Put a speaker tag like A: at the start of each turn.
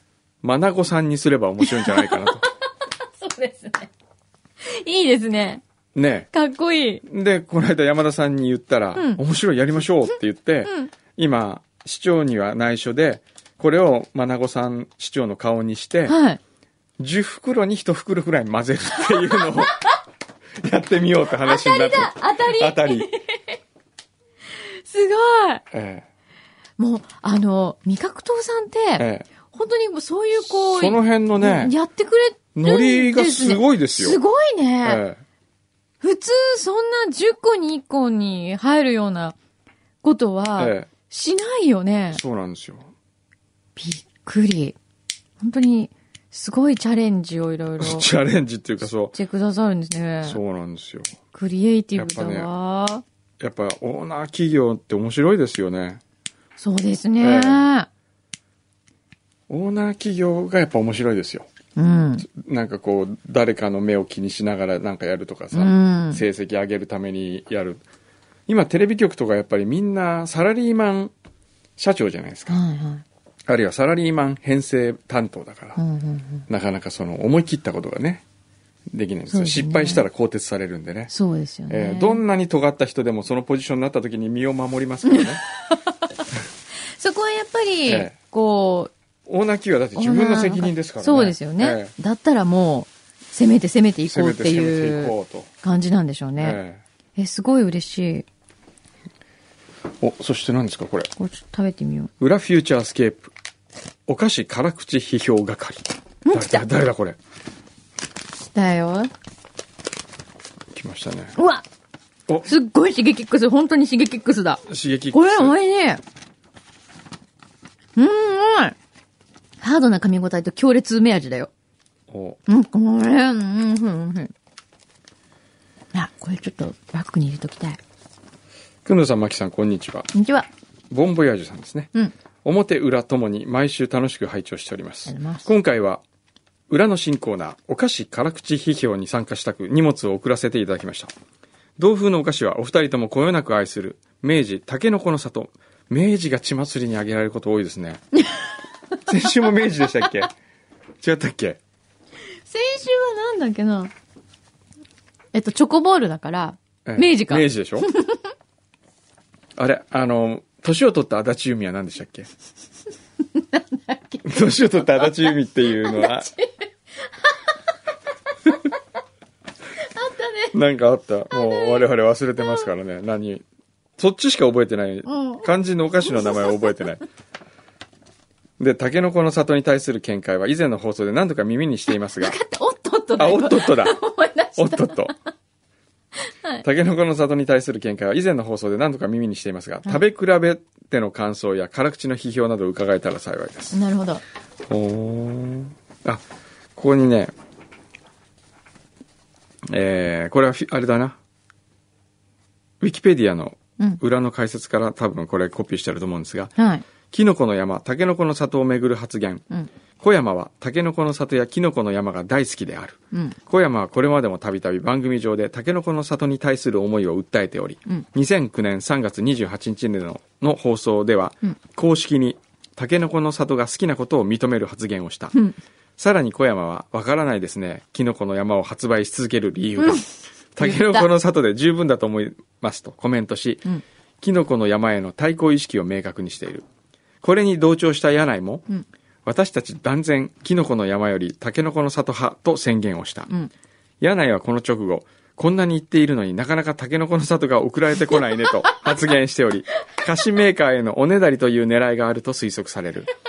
A: まなごさんにすれば面白いんじゃないか なと。
B: そうですね。いいですね。
A: ね
B: かっこいい。
A: えで、この間山田さんに言ったら、
B: うん
A: 面白いやりましょうって言って、
B: うん。
A: 今、市長には内緒で、これをまなごさん市長の顔にして、
B: はい。
A: 10袋に1袋くらい混ぜるっていうのをやってみようって話になって。
B: 当たり
A: 当たり。
B: すごい
A: え
B: もう、あの、味覚糖さんっ
A: ええ
B: て、
A: え
B: 本当にもうそういうこう、
A: その辺のね、
B: やってくれるんですね
A: ノリがすごいですよ
B: すごいね。
A: ええ
B: 普通、そんな10個に1個に入るようなことは
A: え、
B: しないよね。
A: そうなんですよ。
B: びっくり。本当に、すごいチャレンジをいろい ろし
A: チャレンジっていうかそ
B: てくださるんですね
A: う、。そうなんですよ。
B: クリエイティブだわ。
A: やっぱオーナー企業って面白いですよね。
B: そうですね。
A: オーナー企業がやっぱ面白いですよ。
B: うん。
A: なんかこう、誰かの目を気にしながらなんかやるとかさ、
B: うん
A: 成績上げるためにやる。今テレビ局とかやっぱりみんなサラリーマン社長じゃないですか。
B: はいはい。
A: あるいはサラリーマン編成担当だから、
B: うんうんうん
A: なかなかその思い切ったことがね、できないんですよ。
B: そうですね
A: 失敗したら更迭されるんでね。
B: そうですよね
A: えー。どんなに尖った人でもそのポジションになった時に身を守りますからね。
B: そこはやっぱり
A: ええ、
B: こう、
A: オーナー企業はだって自分の責任ですからね。
B: そうですよね。
A: え
B: だったらもう、攻めて攻めて
A: え
B: いこ
A: 攻
B: うっ
A: めて
B: て
A: 攻め
B: い
A: ていうこうと。
B: 感じなんでしょうね。
A: え
B: え、すごい嬉しい。
A: えお、そして何ですかこれ。
B: これちょっと食べてみよう。
A: 裏フューチャースケープ。お菓子辛口批評係。
B: もう来た
A: 誰だ誰だこれ。
B: だよ。
A: 来ましたね。
B: うわ
A: お、
B: すっごい刺激ックス。本当に刺激ックスだ。
A: 刺激。
B: これ美味しい。うん、まい。ハードな噛み応えと強烈梅味だよ。
A: お
B: うん、これ、うん、うん、うん。あ、これちょっとバッグに入れときたい。
A: くんどうさん、まきさん、こんにちは。
B: こんにちは。
A: ボンボヤージュさんですね。
B: うん。
A: 表裏ともに毎週楽しく拝聴しております
B: ありがとうございます
A: 今回は裏の新コーナーお菓子辛口批評に参加したく荷物を送らせていただきました同風のお菓子はお二人ともこよなく愛する明治たけのこの里明治が血祭りにあげられること多いで すね。先週も明治でしたっけ違ったっけ
B: 先週はなんだっけな。えっと、チョコボールだから、
A: ええ
B: 明治か。
A: 明治でしょ あれ、あの、年を取った足立由美は何でしたっけ年を取った足立由美っていう のは、
B: あったね。
A: なんかあった。もう我々忘れてますからね。何そっちしか覚えてない
B: うん。
A: 肝心のお菓子の名前を覚えてない。で、タケノコの里に対する見解は以前の放送で何度か耳にしていますが、
B: おっとっとだ
A: あ、
B: よ
A: おっとっとだ。
B: 思い出した。
A: おっとっと。タケノコの里に対する見解は以前の放送で何度か耳にしていますが、食べ比べての感想や辛口の批評などを伺えたら幸いです。
B: なるほど。
A: あ、ここにね、えーこれはフィ、あれだな。ウィキペディアの
B: うん。
A: 裏の解説から多分これコピーしてあると思うんですが、
B: はい。
A: キノコの山、タケノコの里をめぐる発言。
B: うん。
A: 小山はタケノコの里やキノコの山が大好きである。
B: うん。
A: 小山はこれまでもたびたび番組上でタケノコの里に対する思いを訴えており、
B: うん
A: 2009年3月28日のの放送では、
B: うん
A: 公式にタケノコの里が好きなことを認める発言をした、
B: うん。
A: さらに小山は「わからないですねキノコの山を発売し続ける理由が、タケノコの里で十分だと思います」とコメントし、
B: うん
A: キノコの山への対抗意識を明確にしているこれに同調した柳井も、
B: うん
A: 私たち断然キノコの山よりタケノコの里派と宣言をした、
B: うん。
A: 柳井はこの直後、こんなに言っているのになかなかタケノコの里が送られてこないね と発言しており、菓子メーカーへのおねだりという狙いがあると推測される。